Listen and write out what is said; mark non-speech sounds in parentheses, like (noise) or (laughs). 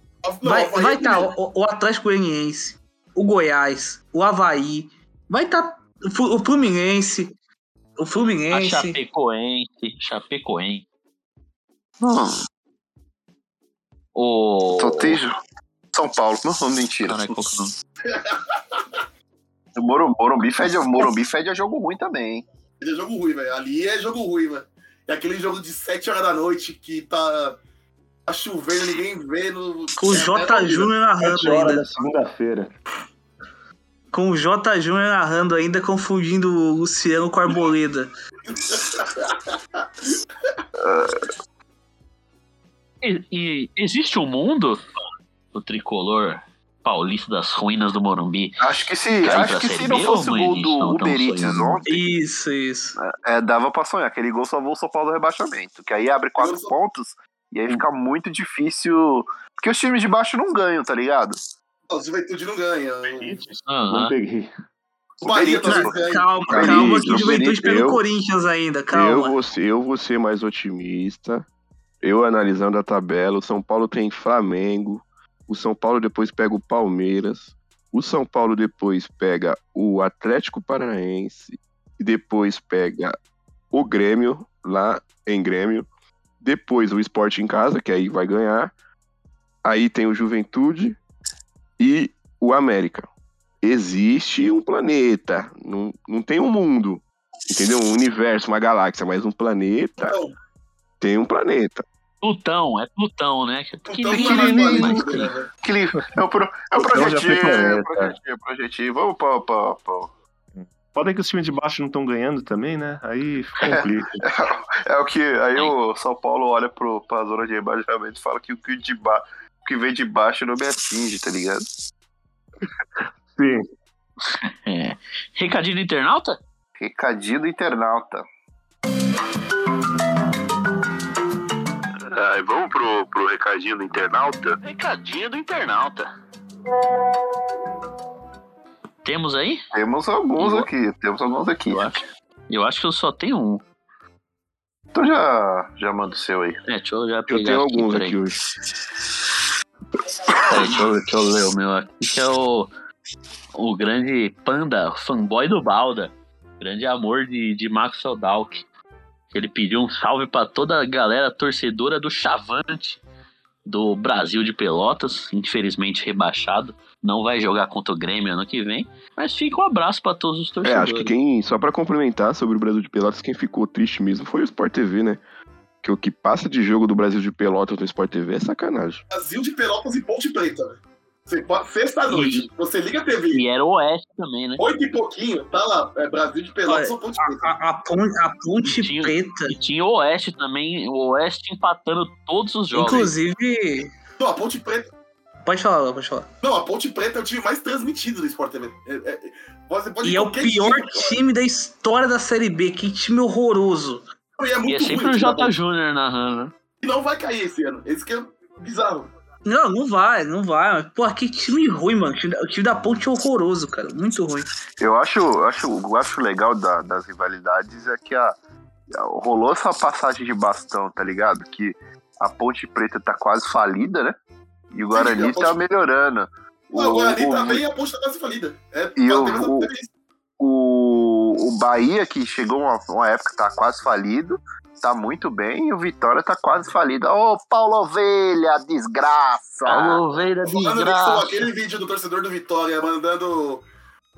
Não, vai o Havaí vai é estar primeiro. o, o Atlético Goianiense, o Goiás, o Havaí, vai estar o Flu- o Fluminense, o A Fluminense. Chapecoense, Chapecoense. Hum, O. Sotejo. São Paulo, não, mentira. Caralho, qual (laughs) Morumbi, Morumbi, fede, a- Morumbi fede a jogo ruim também, hein? Ele é jogo ruim, velho. Ali é jogo ruim, velho. É aquele jogo de 7 horas da noite que tá, tá chovendo, ninguém vê. No... Com o é, J. é, Júnior narrando 7 horas ainda. da segunda-feira. Com o J. Júnior narrando ainda, confundindo o Luciano com a Arboleda. E, e existe um mundo, o tricolor paulista das ruínas do Morumbi, Acho que se, acho que se não fosse o gol do não, tão Uber Eats sonhando? ontem, Isso, isso. é, dava pra sonhar. Aquele gol salvou o São Paulo do rebaixamento. Que aí abre quatro Eu pontos e aí fica muito difícil. Porque os times de baixo não ganham, tá ligado? O Juventude não ganha. Aham. Não peguei. O Bahia. Calma, Calma, calma que o eu- Juventude eu- o Corinthians ainda, Eu calma. vou, ser, eu vou ser mais otimista. Eu analisando a tabela, o São Paulo tem Flamengo, o São Paulo depois pega o Palmeiras, o São Paulo depois pega o Atlético Paranaense e depois pega o Grêmio lá em Grêmio, depois o Sport em casa, que aí vai ganhar. Aí tem o Juventude e o América. Existe um planeta, não, não tem um mundo, entendeu? Um universo, uma galáxia, mas um planeta Então, tem um planeta. Plutão, é Plutão, né? Que não é né, é o, é o é o planeta. projetinho, é o projetinho. Vamos pra- Pode é que os times de baixo não estão ganhando também, né? Aí complica. (laughs) É o que. Aí o São Paulo olha pro, pra zona de rebaixamento e fala que o que, de ba, o que vem de baixo não me atinge, tá ligado? Sim. (laughs) É. Recadinho do internauta? Recadinho do internauta. Ah, vamos pro, pro recadinho do internauta? Recadinho do internauta. Temos aí? Temos alguns Eu- aqui, temos alguns aqui. Eu acho. Eu acho que eu só tenho um. Então já, já manda o seu aí. É, deixa eu já pegar Eu tenho aqui, alguns aqui hoje. Peraí, deixa, eu, deixa eu ler o meu aqui, que é o, o grande panda, fanboy do Balda. Grande amor de, de Maxwell Dalk. Ele pediu um salve para toda a galera torcedora do Chavante do Brasil de Pelotas, infelizmente rebaixado. Não vai jogar contra o Grêmio ano que vem, mas fica um abraço para todos os É, torcedores. acho que quem, só pra complementar sobre o Brasil de Pelotas, quem ficou triste mesmo foi o Sport TV, né? Que o que passa de jogo do Brasil de Pelotas no Sport TV é sacanagem. Brasil de Pelotas e Ponte Preta, velho. Você pode- Sexta-noite, você liga a TV, E era o Oeste também, né? oito e pouquinho, tá lá, é Brasil de Pelotas ou Ponte Preta. A, a ponte, a ponte Tinha- preta, E tinha o Oeste também, o Oeste empatando todos os jogos. inclusive. Não, a Ponte Preta. Pode falar, Léo, pode falar. Não, a Ponte Preta é o time mais transmitido do Sport TV. É, é, você pode E é o pior time, time da história da Série B. Que time horroroso. E é muito E é sempre ruim, o J. bom? Júnior narrando. E não vai cair esse ano. Esse que é bizarro. Não, não vai, não vai. Pô, que time ruim, mano. O time da- O time da Ponte é horroroso, cara. Muito ruim. Eu acho, eu acho, eu acho legal da- das rivalidades é que a, a- rolou essa passagem de bastão, tá ligado? Que a Ponte Preta tá quase falida, né? E o Guarani a Ponte- tá melhorando. O, o Guarani o- tá bem e a Ponte tá quase falida. É, E o- essa- o- teve isso. o, o Bahia, que chegou uma, uma época que tá quase falido, tá muito bem, e o Vitória tá quase falido. Ô, Paulo Ovelha, desgraça! Falando nisso, desgraça. aquele vídeo do torcedor do Vitória mandando.